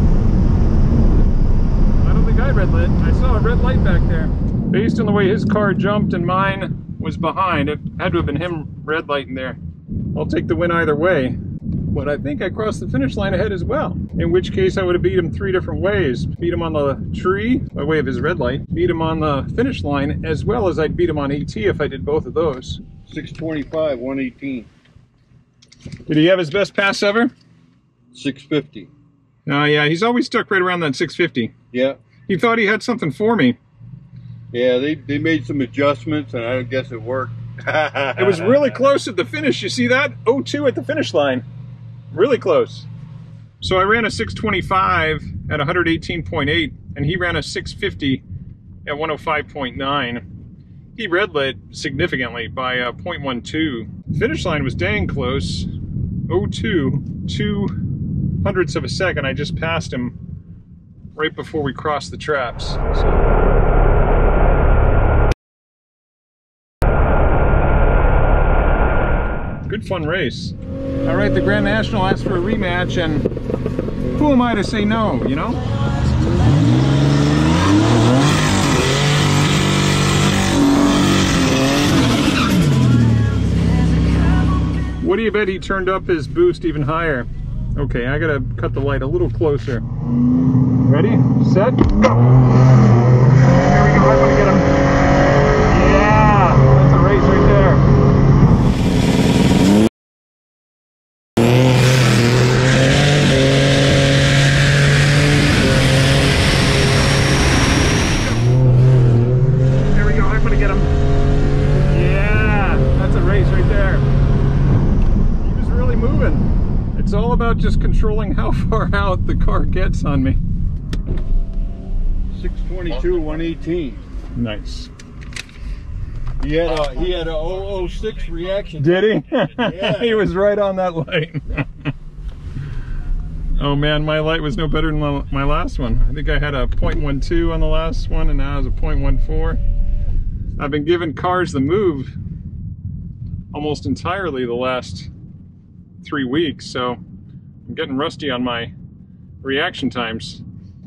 I don't think I red lit. I saw a red light back there. Based on the way his car jumped and mine was behind, it had to have been him red lighting there. I'll take the win either way. But I think I crossed the finish line ahead as well. In which case I would have beat him three different ways. Beat him on the tree by way of his red light. Beat him on the finish line as well as I'd beat him on ET if I did both of those. 625, 118. Did he have his best pass ever? 650. Oh uh, yeah, he's always stuck right around that 650. Yeah. He thought he had something for me. Yeah, they, they made some adjustments and I guess it worked. It was really close at the finish. You see that? 02 at the finish line. Really close. So I ran a 625 at 118.8 and he ran a 650 at 105.9. He red lit significantly by uh, 0.12. Finish line was dang close. 02, two hundredths of a second. I just passed him right before we crossed the traps. So. Good fun race. All right, the Grand National asked for a rematch, and who am I to say no, you know? What do you bet he turned up his boost even higher? Okay, I gotta cut the light a little closer. Ready, set, go! There we go, I'm gonna get him. Yeah, that's a race right there. There we go, I'm gonna get him. Yeah, that's a race right there. He was really moving. It's all about just controlling how far out the car gets on me. 622, 118. Nice. He had a he had a 006 reaction. Did he? Yeah. he was right on that light. oh man, my light was no better than my- my last one. I think I had a 0.12 on the last one and now it's a 0.14. I've been giving cars the move almost entirely the last three weeks, so I'm getting rusty on my reaction times.